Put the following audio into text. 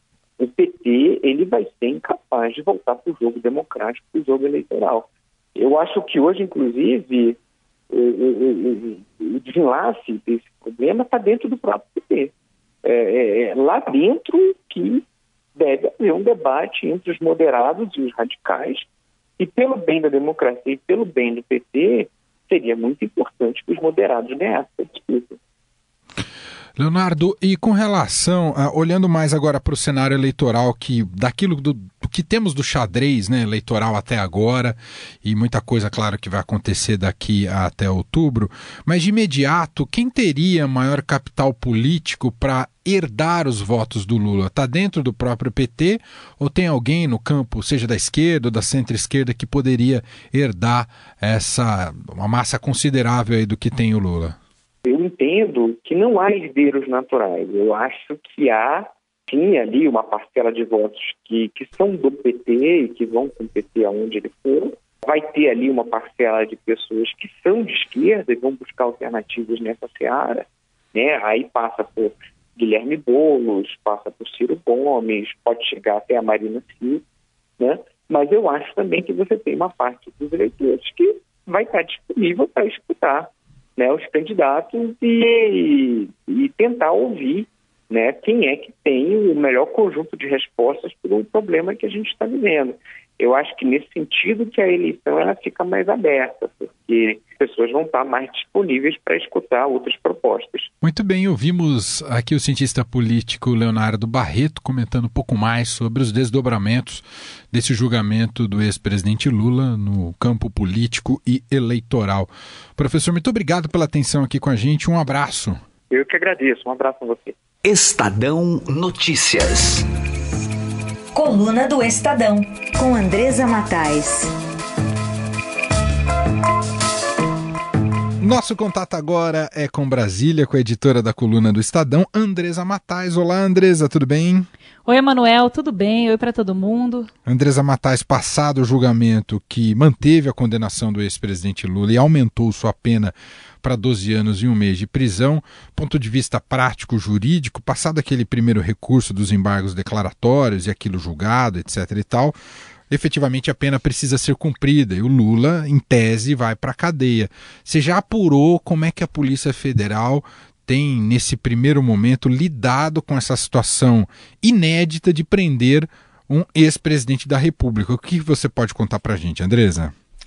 o PT ele vai ser incapaz de voltar para o jogo democrático, para o jogo eleitoral. Eu acho que hoje, inclusive, o, o, o, o desenlace desse problema está dentro do próprio PT. É, é, é, lá dentro que deve haver um debate entre os moderados e os radicais, e pelo bem da democracia e pelo bem do PT, seria muito importante que os moderados ganhassem. Leonardo, e com relação, a, olhando mais agora para o cenário eleitoral, que daquilo do, do, que temos do xadrez né, eleitoral até agora, e muita coisa, claro, que vai acontecer daqui até outubro, mas de imediato, quem teria maior capital político para herdar os votos do Lula? Está dentro do próprio PT ou tem alguém no campo, seja da esquerda ou da centro-esquerda, que poderia herdar essa uma massa considerável aí do que tem o Lula? Eu entendo que não há herdeiros naturais. Eu acho que há, sim, ali uma parcela de votos que, que são do PT e que vão com o PT aonde ele for. Vai ter ali uma parcela de pessoas que são de esquerda e vão buscar alternativas nessa seara. Né? Aí passa por Guilherme Boulos, passa por Ciro Gomes, pode chegar até a Marina Silva, né? Mas eu acho também que você tem uma parte dos eleitores que vai estar disponível para escutar né, os candidatos e, e tentar ouvir né, quem é que tem o melhor conjunto de respostas para o problema que a gente está vivendo. Eu acho que nesse sentido que a eleição ela fica mais aberta, porque as pessoas vão estar mais disponíveis para escutar outras propostas. Muito bem, ouvimos aqui o cientista político Leonardo Barreto comentando um pouco mais sobre os desdobramentos desse julgamento do ex-presidente Lula no campo político e eleitoral. Professor, muito obrigado pela atenção aqui com a gente. Um abraço. Eu que agradeço. Um abraço a você. Estadão Notícias. Coluna do Estadão, com Andresa Matais. Nosso contato agora é com Brasília, com a editora da coluna do Estadão, Andresa Matais. Olá, Andresa, tudo bem? Oi, Emanuel, tudo bem? Oi para todo mundo. Andresa Matais, passado o julgamento que manteve a condenação do ex-presidente Lula e aumentou sua pena para 12 anos e um mês de prisão. Ponto de vista prático jurídico, passado aquele primeiro recurso dos embargos declaratórios e aquilo julgado, etc. e tal, efetivamente a pena precisa ser cumprida e o Lula, em tese, vai para a cadeia. Você já apurou como é que a Polícia Federal tem, nesse primeiro momento, lidado com essa situação inédita de prender um ex-presidente da República? O que você pode contar para a gente, Andresa?